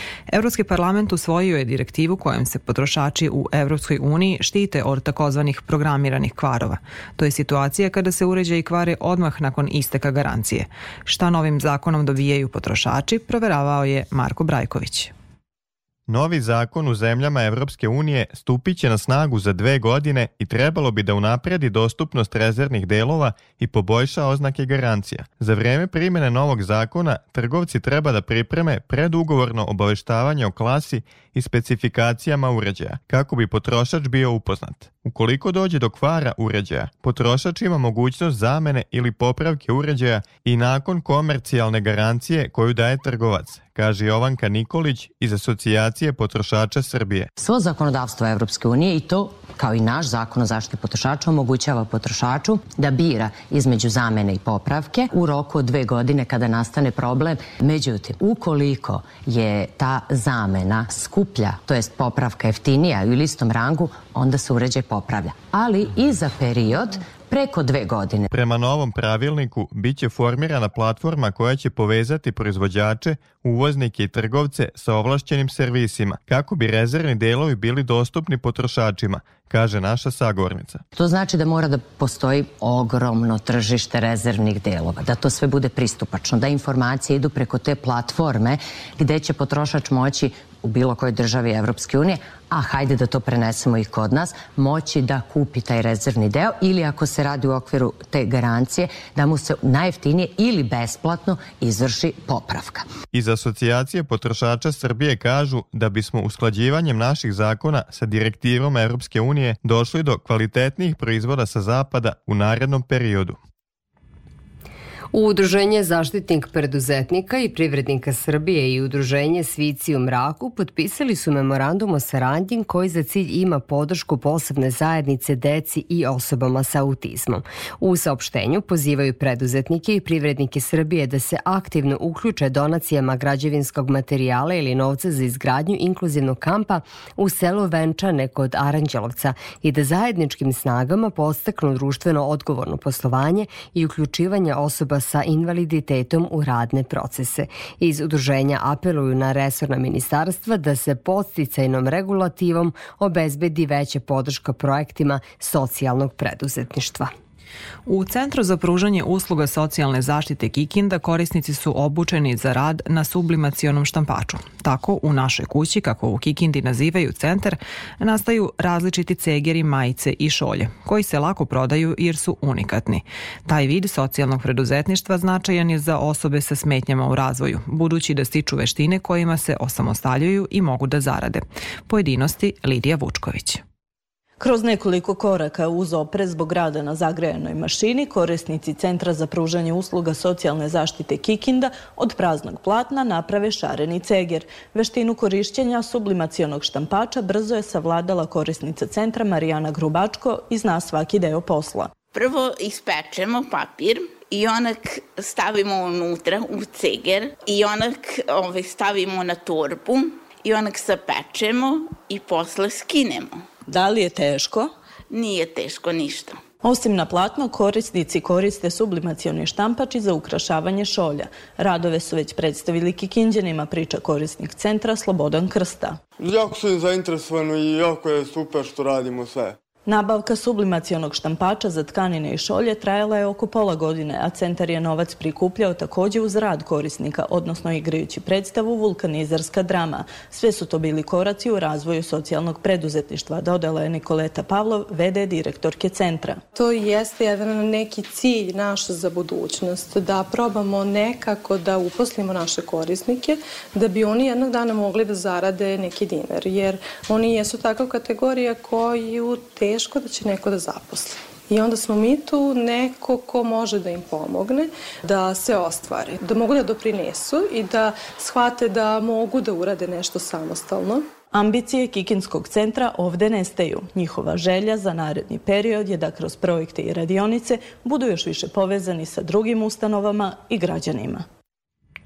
Evropski parlament usvojio je direktivu kojom se potrošači u Evropskoj uniji štite od takozvanih programiranih kvarova. To je situacija kada se uređaji kvare odmah nakon isteka garancije. Šta novim zakonom dobijaju potrošači, proveravao je Marko Brajković. Novi zakon u zemljama Evropske unije stupiće na snagu za dve godine i trebalo bi da unapredi dostupnost rezervnih delova i poboljša oznake garancija. Za vreme primjene novog zakona trgovci treba da pripreme predugovorno obaveštavanje o klasi i specifikacijama uređaja, kako bi potrošač bio upoznat. Ukoliko dođe do kvara uređaja, potrošač ima mogućnost zamene ili popravke uređaja i nakon komercijalne garancije koju daje trgovac, kaže Jovanka Nikolić iz Asocijacije potrošača Srbije. Svo zakonodavstvo Evropske unije i to kao i naš zakon o zaštiti potrošača omogućava potrošaču da bira između zamene i popravke u roku od dve godine kada nastane problem. Međutim, ukoliko je ta zamena skuplja, to jest popravka jeftinija i u listom rangu, onda se uređaj popravlja. Ali i za period preko dve godine. Prema novom pravilniku biće formirana platforma koja će povezati proizvođače, uvoznike i trgovce sa ovlašćenim servisima, kako bi rezervni delovi bili dostupni potrošačima, kaže naša sagornica. To znači da mora da postoji ogromno tržište rezervnih delova, da to sve bude pristupačno, da informacije idu preko te platforme gde će potrošač moći u bilo kojoj državi Evropske unije, a hajde da to prenesemo i kod nas, moći da kupi taj rezervni deo ili ako se radi u okviru te garancije, da mu se najjeftinije ili besplatno izvrši popravka. Iz asocijacije potrošača Srbije kažu da bismo usklađivanjem naših zakona sa direktivom Evropske unije došli do kvalitetnijih proizvoda sa zapada u narednom periodu. U Udruženje Zaštitnik preduzetnika i privrednika Srbije i Udruženje Svici u mraku potpisali su memorandum o saradnji koji za cilj ima podršku posebne zajednice deci i osobama sa autizmom. U saopštenju pozivaju preduzetnike i privrednike Srbije da se aktivno uključe donacijama građevinskog materijala ili novca za izgradnju inkluzivnog kampa u selu Venčane kod Aranđelovca i da zajedničkim snagama postaknu društveno odgovorno poslovanje i uključivanje osoba sa invaliditetom u radne procese. Iz udruženja apeluju na resorna ministarstva da se podsticajnom regulativom obezbedi veća podrška projektima socijalnog preduzetništva. U Centru za pružanje usluga socijalne zaštite Kikinda korisnici su obučeni za rad na sublimacionom štampaču. Tako u našoj kući, kako u Kikindi nazivaju centar, nastaju različiti cegeri, majice i šolje, koji se lako prodaju jer su unikatni. Taj vid socijalnog preduzetništva značajan je za osobe sa smetnjama u razvoju, budući da stiču veštine kojima se osamostaljuju i mogu da zarade. Pojedinosti Lidija Vučković. Kroz nekoliko koraka uz oprez zbog rada na zagrejanoj mašini, korisnici Centra za pružanje usluga socijalne zaštite Kikinda od praznog platna naprave šareni ceger. Veštinu korišćenja sublimacionog štampača brzo je savladala korisnica centra Marijana Grubačko i zna svaki deo posla. Prvo ispečemo papir i onak stavimo unutra u ceger i onak ovaj, stavimo na torbu i onak sapečemo i posle skinemo. Da li je teško? Nije teško ništa. Osim na platno, korisnici koriste sublimacioni štampači za ukrašavanje šolja. Radove su već predstavili Kikinđanima, priča korisnik centra Slobodan Krsta. Jako sam zainteresovan i jako je super što radimo sve. Nabavka sublimacionog štampača za tkanine i šolje trajala je oko pola godine, a centar je novac prikupljao takođe uz rad korisnika, odnosno igrajući predstavu Vulkanizarska drama. Sve su to bili koraci u razvoju socijalnog preduzetništva, dodala je Nikoleta Pavlov, VD direktorke centra. To jeste jedan neki cilj naš za budućnost, da probamo nekako da uposlimo naše korisnike, da bi oni jednog dana mogli da zarade neki dinar, jer oni jesu takva kategorija koju teško teško da će neko da zaposli. I onda smo mi tu neko ko može da im pomogne da se ostvare, da mogu da doprinesu i da shvate da mogu da urade nešto samostalno. Ambicije Kikinskog centra ovde nestaju. Njihova želja za naredni period je da kroz projekte i radionice budu još više povezani sa drugim ustanovama i građanima.